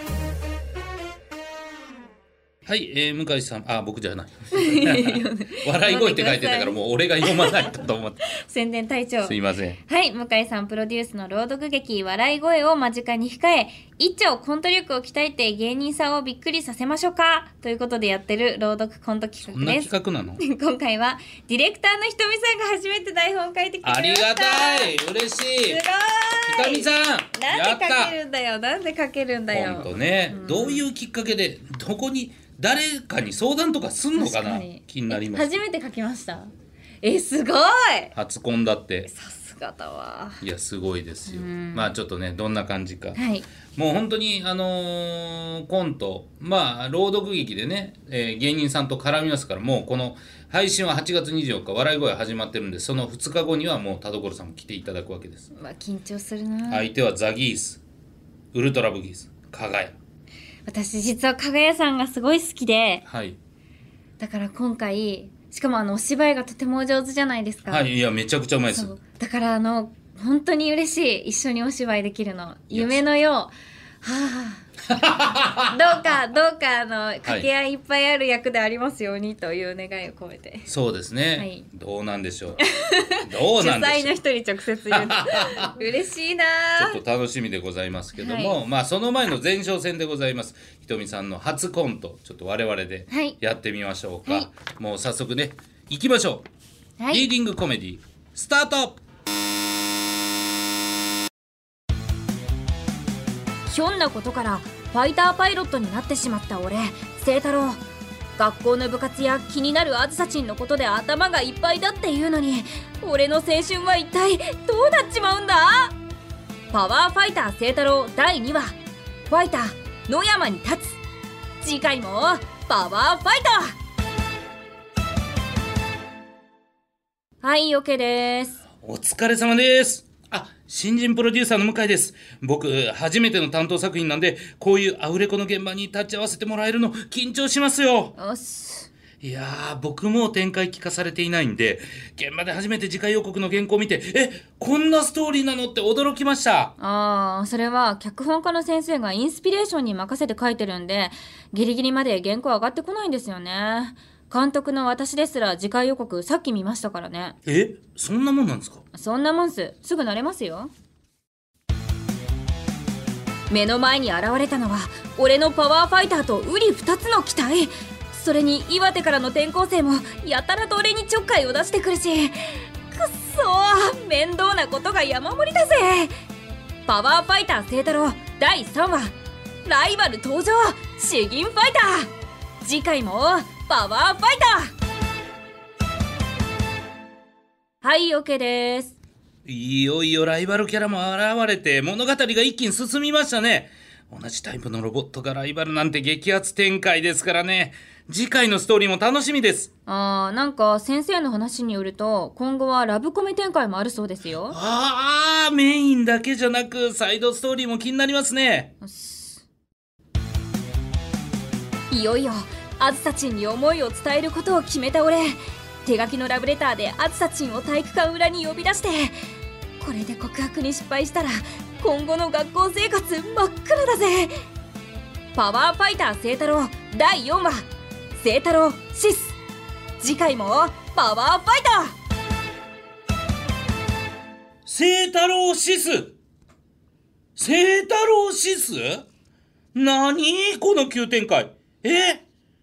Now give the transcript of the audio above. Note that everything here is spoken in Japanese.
はい、えー、向井さん、あ、僕 じゃない。笑い声って書いてたから、もう俺が読まないかと思って。宣伝隊長すいません。はい向井さんプロデュースの朗読劇「笑い声」を間近に控え一丁コント力を鍛えて芸人さんをびっくりさせましょうかということでやってる朗読コント企こん画なです企画なの。 今回はディレクターのひとみさんが初めて台本を書いてきてくれましたありがたい、嬉しい。ひすかごいみさん。なんやっで書けるた。んだよなんで書けるんだよ本当ね、どういうきっかけで、どこに、誰かに相談とかすんのかな。気になります。え初めて書きましたえすごい初婚だって。さすがだわいや、すごいですよ。うんまあ、ちょっとね、どんな感じか。はいもう本当にあのーコントまあ朗読劇でね、えー芸人さんと絡みますからもうこの配信は8月24日笑い声始まってるんでその2日後にはもう田所さんも来ていただくわけです、まあ緊張するな、相手はザギースウルトラブギース加賀谷私実は加賀谷さんがすごい好きではい、だから今回しかもあのお芝居がとてもお上手じゃないですかはい、いやめちゃくちゃうまいですそうだからあの本当に嬉しい一緒にお芝居できるの夢のようはあ どうかどうかあの掛け合いいっぱいある役でありますようにという願いを込めてそうですね、はいどうなんで しょうどう主なんで催しょのう人に直接言うの 嬉しいなちょっと楽しみでございますけども、はまあその前の前哨戦でございますひとみさんの初コントちょっと我々ではいやってみましょうか、はいもう早速ね行きましょう、はリーいディングコメディスタートひょんなことからファイターパイロットになってしまった俺清太郎学校の部活や気になるあずさちんのことで頭がいっぱいだっていうのに俺の青春は一体どうなっちまうんだパワーファイター清太郎第2話ファイター野山に立つ次回もパワーファイターはいオケですお疲れ様ですあ新人プロデューサーの向井です僕初めての担当作品なんでこういうアフレコの現場に立ち会わせてもらえるの緊張しますよよしいやー僕も展開聞かされていないんで現場で初めて次回予告の原稿を見てえこんなストーリーなのって驚きましたああ、それは脚本家の先生がインスピレーションに任せて書いてるんで、ギリギリまで原稿上がってこないんですよね。監督の私ですら次回予告さっき見ましたからね。えそんなもんなんですかそんなもんす、すぐ慣れますよ。目の前に現れたのは、俺のパワーファイターとウリ二つの機体。それに岩手からの転校生も、やたらと俺にちょっかいを出してくるし。くっそー、面倒なことが山盛りだぜ。パワーファイター聖太郎第3話、ライバル登場、詩吟ファイター。次回も、パワーファイター。はい、OK です。いよいよライバルキャラも現れて物語が一気に進みましたね同じタイプのロボットがライバルなんて激アツ展開ですからね次回のストーリーも楽しみですあーなんか先生の話によると今後はラブコメ展開もあるそうですよああメインだけじゃなくサイドストーリーも気になりますねいよいよあずさちんに思いを伝えることを決めた俺手書きのラブレターであずさちんを体育館裏に呼び出してこれで告白に失敗したら今後の学校生活真っ暗だぜパワーファイター聖太郎第4話聖太郎シス次回もパワーファイター聖太郎シス聖太郎シス何この急展開え